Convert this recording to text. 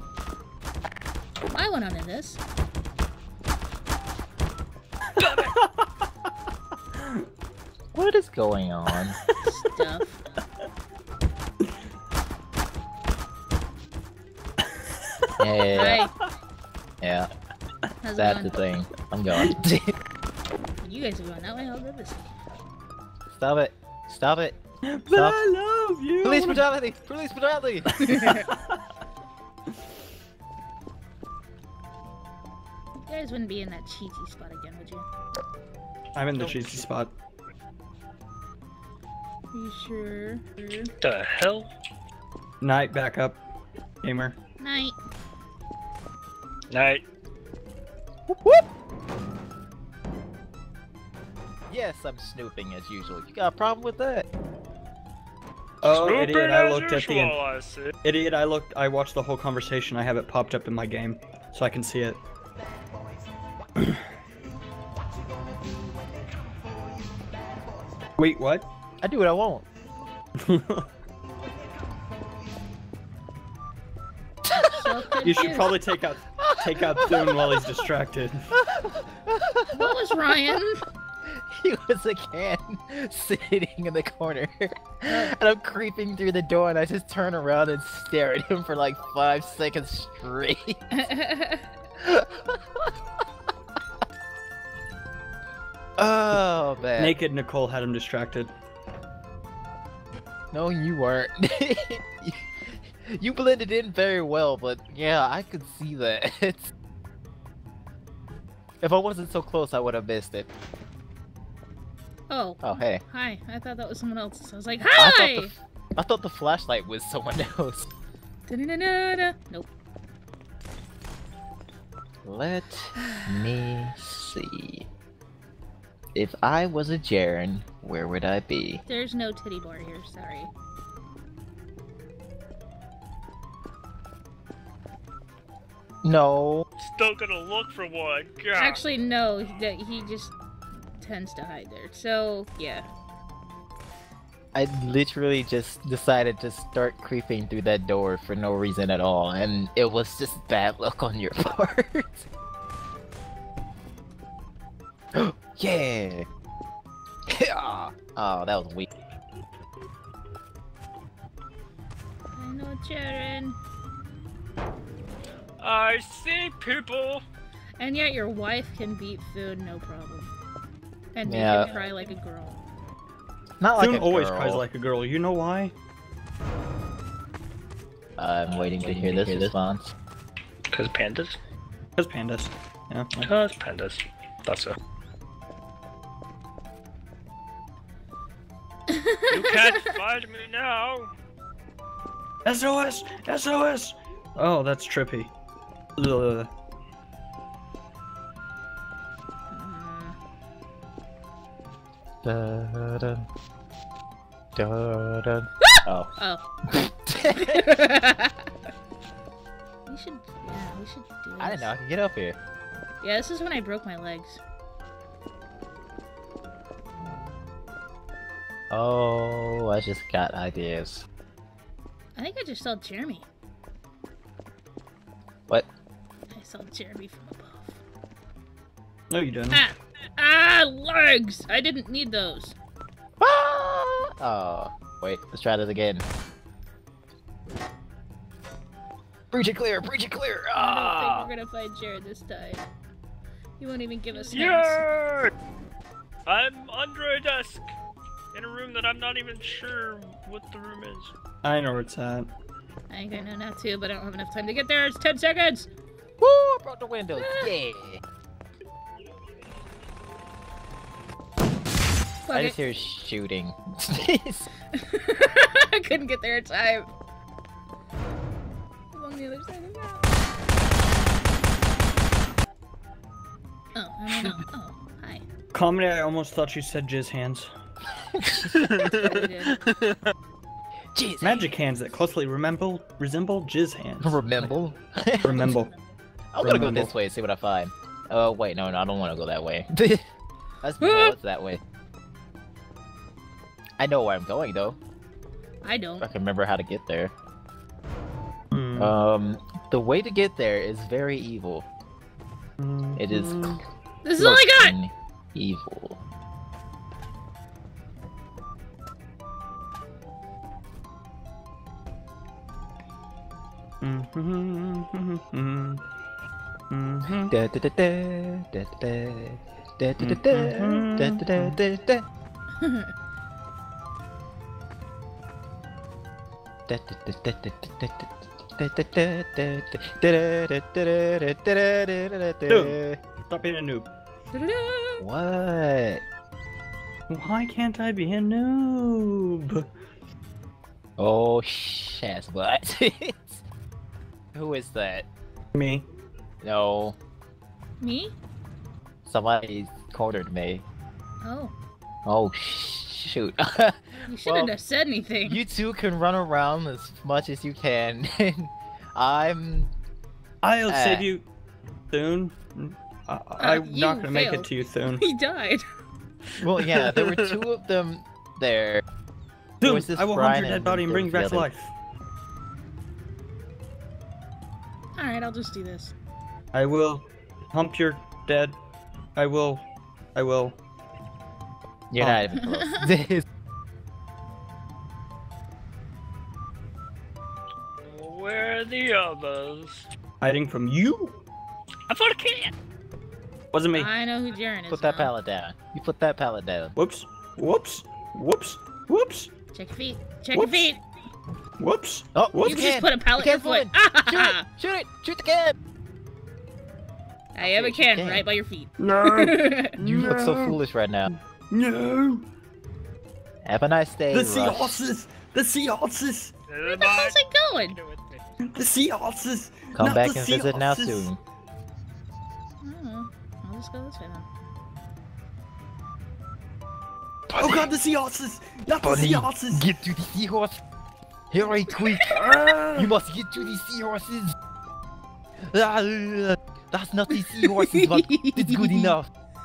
I went on in this. What is going on? Stuff. yeah, Hi. yeah, How's it that's the thing. I'm going. You guys are going that way. I'll go this way. Stop it! Stop it! But Stop. I love you. Police brutality! Police brutality! You guys wouldn't be in that cheesy spot again, would you? I'm in the cheesy spot. You sure? The hell? Night, back up. Gamer. Night. Night. Whoop! yes, I'm snooping as usual. You got a problem with that? Oh, Swooping idiot! I as looked at the usual, I see. idiot. I looked. I watched the whole conversation. I have it popped up in my game, so I can see it. Wait, what? I do what I want. You should probably take out take out Thune while he's distracted. What was Ryan? He was a can sitting in the corner. and I'm creeping through the door and I just turn around and stare at him for like five seconds straight. oh man. Naked Nicole had him distracted. No, you weren't. you blended in very well, but yeah, I could see that. if I wasn't so close, I would have missed it. Oh. Oh, hey. Hi. I thought that was someone else. I was like, I thought, hi! the, I thought the flashlight was someone else. Da-da-da-da-da. Nope. Let me see. If I was a Jaren, where would I be? There's no titty bar here. Sorry. No. Still gonna look for one. God. Actually, no. That he just tends to hide there. So yeah. I literally just decided to start creeping through that door for no reason at all, and it was just bad luck on your part. yeah. Yeah. oh, that was weak. I know, Jaren. I see people. And yet your wife can beat food, no problem. And make Yeah. him cry like a girl. Not like Thune a always cries like a girl. You know why? I'm waiting to hear this response. Cause pandas. Because pandas. Yeah. Cause pandas. That's it. you can't find me now. SOS! SOS! Oh, that's trippy. Ugh. Da-dun. Da-dun. Oh. Oh. we should. Yeah, we should do this. I didn't know I could get up here. Yeah, this is when I broke my legs. Oh, I just got ideas. I think I just saw Jeremy. What? I saw Jeremy from above. No, you didn't. Ah! Ah! Legs! I didn't need those. Ah! Oh, wait, let's try this again. Breach it clear, breach it clear! Ah! I Ah! don't think we're gonna find Jared this time. He won't even give us hints. Yeah. I'm under a desk in a room that I'm not even sure what the room is. I know where it's at. I think I know now too, but I don't have enough time to get there. It's 10 seconds! Woo! I broke the window. Yeah! Fuck I it. just hear shooting. I couldn't get there in time. I'm on the other side of the map. Oh, I don't know. Oh, hi. Comedy, I almost thought you said jizz hands. Probably did. Jeez. Magic hands that closely resemble resemble jizz hands. Remember? Remember. I'm gonna go this way and see what I find. Oh, wait, no, no, I don't want to go that way. Let's go that way. I know where I'm going, though. I don't. I can remember how to get there. Um, the way to get there is very evil. It is Mm-hmm. This is all I got. close evil. Stop being a noob. What? Why can't I be a noob? Oh shit, what? Who is that? Me. No. Me? Somebody cornered me. Oh. Oh shit shoot! You shouldn't Well, have said anything. you two can run around as much as you can. I'm. I'll Uh. save you soon. I, I'm you not gonna make it to you soon. He died. Well, yeah, there were two of them there. There was this I will Brian hunt your dead body and bring you back to life. Alright, I'll just do this. I will hump your dead. I will. I will. You're Oh. not even close. Where are the others? Hiding from you? I thought I a cat! Wasn't me. I know who Jaren is. put that now. pallet down. You put that pallet down. Whoops. Whoops. Whoops. Whoops. Check your feet. Check Whoops. your feet. Whoops. Oh, Whoops. You you can just put a pallet in your can't foot. Shoot it! Shoot it! Shoot the can! I have a can can. right by your feet. No. You look so foolish right now. No. Have a nice day. The Rush. seahorses. The seahorses. Where the hell's it going? The seahorses. Come Not back and visit now seahorses. soon. Oh, I'll just go this way then. Oh god, the seahorses. Not the Buddy, seahorses. get to the seahorse. Hurry quick. Ah. You must get to the seahorses. Ah, That's not the seahorses, but it's good enough.